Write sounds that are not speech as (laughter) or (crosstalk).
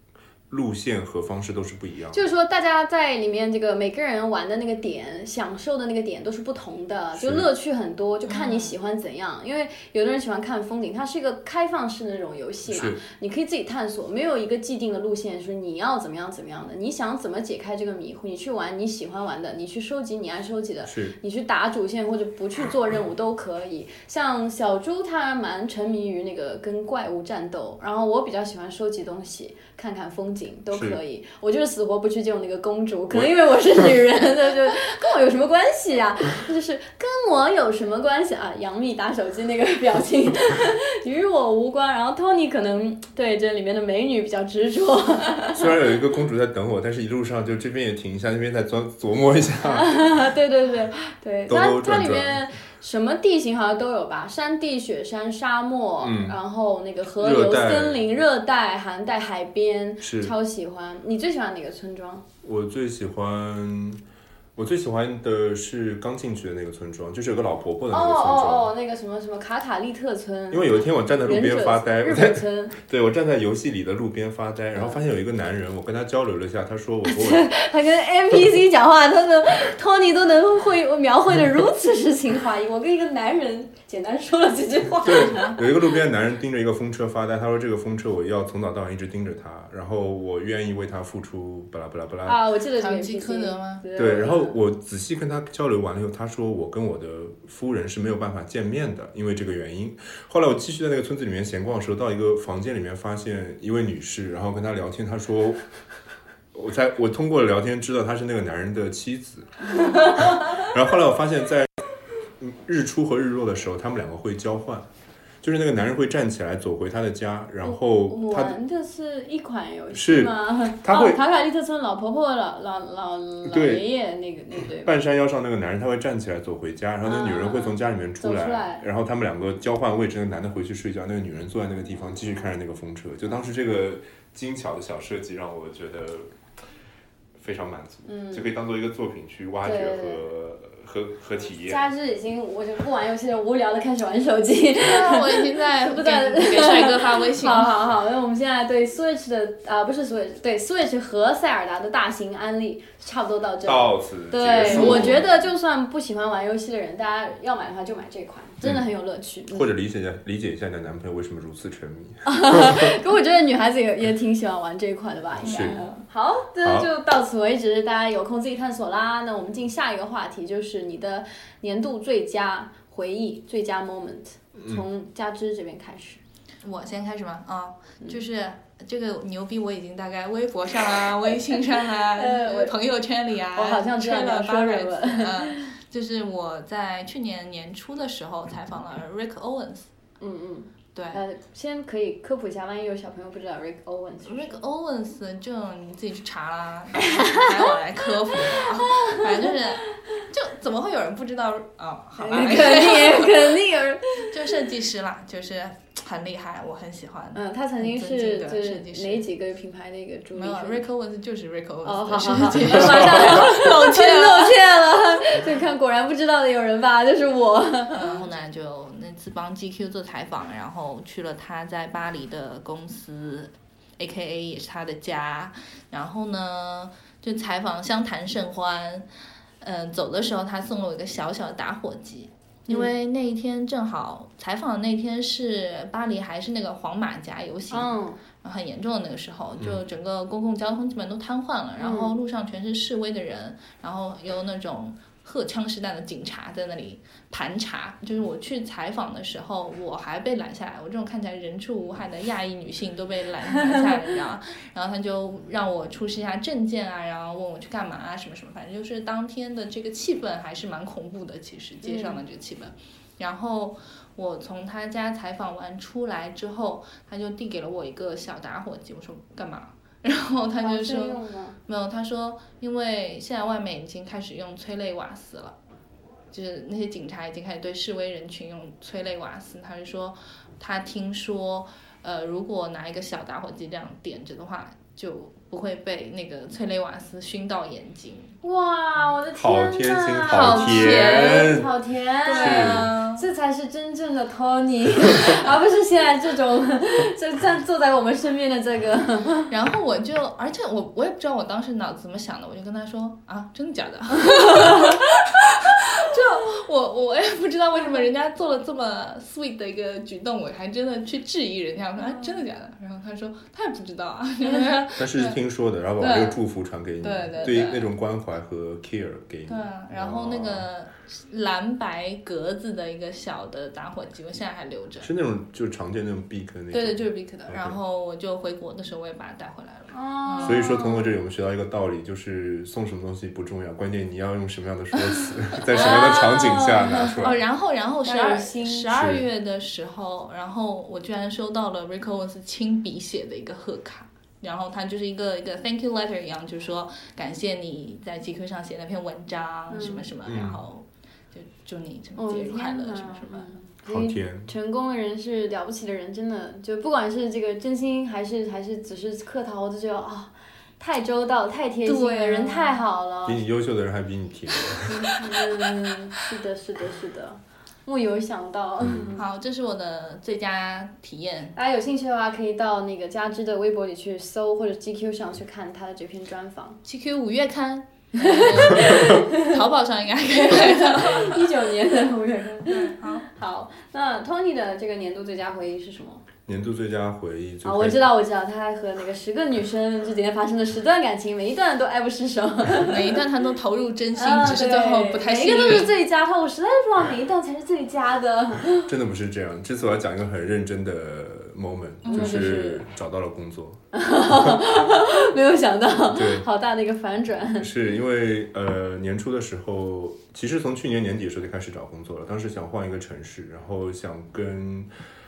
路线和方式都是不一样的。就是说，大家在里面这个每个人玩的那个点、享受的那个点都是不同的，就是乐趣很多，就看你喜欢怎样。嗯因为有的人喜欢看风景，它是一个开放式的那种游戏嘛是，你可以自己探索，没有一个既定的路线，说你要怎么样怎么样的，你想怎么解开这个迷糊，你去玩你喜欢玩的，你去收集你爱收集的，是你去打主线或者不去做任务都可以。像小猪他蛮沉迷于那个跟怪物战斗，然后我比较喜欢收集东西，看看风景都可以。我就是死活不去救那个公主，可能因为我是女人，那就跟我有什么关系呀、就是跟我有什么关系啊？杨幂打手机那个表情 (laughs) 与我无关。然后 Tony 可能对这里面的美女比较执着。虽然有一个公主在等我，但是一路上就这边也停一下，那边再琢琢磨 (laughs) 一下。啊，对对对对，兜它兜它转里转面什么地形好像都有吧，山地、雪山、沙漠，嗯然后那个河热流、带森林、热带、寒带、海边，是超喜欢。你最喜欢哪个村庄？我最喜欢我最喜欢的是刚进去的那个村庄，就是有个老婆婆的哦那个村庄。哦哦，那个什么什么卡卡利特村，因为有一天我站在路忍边者发呆，我日在本村，对我站在游戏里的路边发呆，然后发现有一个男人，我跟他交流了一下，他说我和我他跟 NPC 讲话，他的 Tony 都能会描绘的如此诗情画意。我跟一个男人简单说了几句话，对有一个路边的男人盯着一个风车发呆，他说这个风车我要从早到晚一直盯着它，然后我愿意为它付出，巴拉巴拉巴拉。啊，我记得这塔个吉科 NPC。德吗？对，然后我仔细跟他交流完了以后，他说我跟我的夫人是没有办法见面的，因为这个原因。后来我继续在那个村子里面闲逛的时候，到一个房间里面发现一位女士，然后跟她聊天，她说。我才我通过聊天知道她是那个男人的妻子， (laughs) 然后后来我发现，在嗯日出和日落的时候，他们两个会交换，就是那个男人会站起来走回他的家，然后我他的玩的是一款游戏是吗？他会哦、卡卡利特村老婆婆、老老老老对爷爷那个那对吧？半山腰上那个男人他会站起来走回家，然后那女人会从家里面出来，啊走出来然后他们两个交换位置，那个男的回去睡觉，那个女人坐在那个地方继续看着那个风车。就当时这个精巧的小设计让我觉得非常满足，嗯就可以当做一个作品去挖掘对对和和和体验。加之已经，我就不玩游戏了，无聊的开始玩手机。 (laughs) 啊我已经在不在 (laughs) 给给帅哥发微信好了。好好，那我们现在对 Switch 的啊、不是 Switch，对 Switch 和塞尔达的大型安利差不多到这。到此结对，束。我觉得就算不喜欢玩游戏的人，大家要买的话就买这款，真的很有乐趣。嗯或者理解一下理解一下你的男朋友为什么如此沉迷。可我觉得女孩子也也挺喜欢玩这一款的吧，应该嗯是。嗯好，那好就到此为止，大家有空自己探索啦。那我们进下一个话题，就是你的年度最佳回忆、最佳 moment，从嗯加之这边开始。我先开始吧，啊，嗯就是这个牛逼，我已经大概微博上啊、微信上啊、 (laughs) 呃我朋友圈里啊，我好像知道吹你要了说八什百么次。嗯， (laughs) 就是我在去年年初的时候采访了 Rick Owens，嗯嗯，对。呃，先可以科普一下，万一有小朋友不知道 Rick Owens 是谁 Rick Owens 这种你自己去查啦，还我来科普，啊反正就是，就怎么会有人不知道啊、好吧， (laughs) 肯定肯定有人。 (laughs) 就设计师啦，就是很厉害，我很喜欢。嗯，他曾经很是尊就敬的是设计师哪几个品牌的一个主力没有设计 (laughs) ，Rick Owens 就是啊 Rick 哦， Owens 好的好设好，计师。 (laughs) 马 (laughs) 上露怯露怯了。 (laughs) 对，看果然不知道的有人吧，就是我。然后呢，就那次帮 GQ 做采访，然后去了他在巴黎的公司，A.K.A 也是他的家。然后呢，就采访相谈甚欢。嗯、走的时候他送了我一个小小的打火机，嗯因为那一天正好采访的那天是巴黎还是那个黄马甲游行，嗯，很严重的那个时候，就整个公共交通基本都瘫痪了，然后路上全是示威的人，然后有那种荷枪实弹的警察在那里盘查。就是我去采访的时候，我还被拦下来，我这种看起来人畜无害的亚裔女性都被拦拦下来，你知道吗？ (laughs) 然后他就让我出示一下证件啊，然后问我去干嘛啊，什么什么，反正就是当天的这个气氛还是蛮恐怖的，其实街上的这个气氛。然后我从他家采访完出来之后。他就递给了我一个小打火机，我说干嘛？ (laughs) 然后他哦就说没有，他说因为现在外面已经开始用催泪瓦斯了，就是那些警察已经开始对示威人群用催泪瓦斯。他就说他听说，呃，如果拿一个小打火机这样点着的话，就不会被那个催泪瓦斯熏到眼睛。哇，我的好天贴心呐，好甜，甜好甜，啊，这才是真正的 Tony，而 (laughs) 不是现在这种 (laughs) 这站坐在我们身边的这个。然后我就，而且我我也不知道我当时脑子怎么想的，我就跟他说啊，真的假的？ (laughs) 就我我也不知道为什么人家做了这么 sweet 的一个举动，我还真的去质疑人家，我说啊，真的假的？然后他说他也不知道啊，但是是听说的，然后把我对这个祝福传给你，对对对于对那种关怀和 care 给你对。啊，然后那个蓝白格子的一个小的打火机，我现在还留着，是那种就是常见那种 beak 那种。对对，就是 Bic 的。 OK 然后我就回国的时候我也把它带回来了。哦所以说，通过这里我们学到一个道理，就是送什么东西不重要，关键你要用什么样的说辞， (laughs) 在什么样的场景下拿出哦，来。然后然后十要有二心十二是月的时候，然后我居然收到了 Rick Owens 亲笔写的一个贺卡，然后他就是一个一个 thank you letter 一样，就是说感谢你在 GQ 上写那篇文章、嗯什么什么，嗯然后就祝你什么我节的日快天乐呐什么什么。好甜，成功的人是了不起的人，真的就不管是这个真心还是还是只是客套，我都觉得啊、太周到、太贴心了，对人太好了比。你优秀的人还比你拼。嗯，是的，是的，是的，木有想到。嗯嗯好，这是我的最佳体验。大家有兴趣的话，可以到那个加之的微博里去搜，或者 GQ 上去看他的这篇专访。 GQ 五 (laughs) 月刊，呃淘宝上应该可以买到。 (laughs) 一九年的五月份。好，好，那 Tony 的这个年度最佳回忆是什么？年度最佳回忆，最啊，我开知道，我知道，他还和那个十个女生这几天发生的十段感情，每一段都爱不释手。每一段他都投入真心，啊只是最后不太对每幸一个都是运。最佳，但我实在不知道哪一段才是最佳的。真的不是这样。这次我要讲一个很认真的 moment，、嗯就就是是找到了工作。没有想到，对，好大的一个反转。是因为呃年初的时候，其实从去年年底的时候就开始找工作了。当时想换一个城市，然后想跟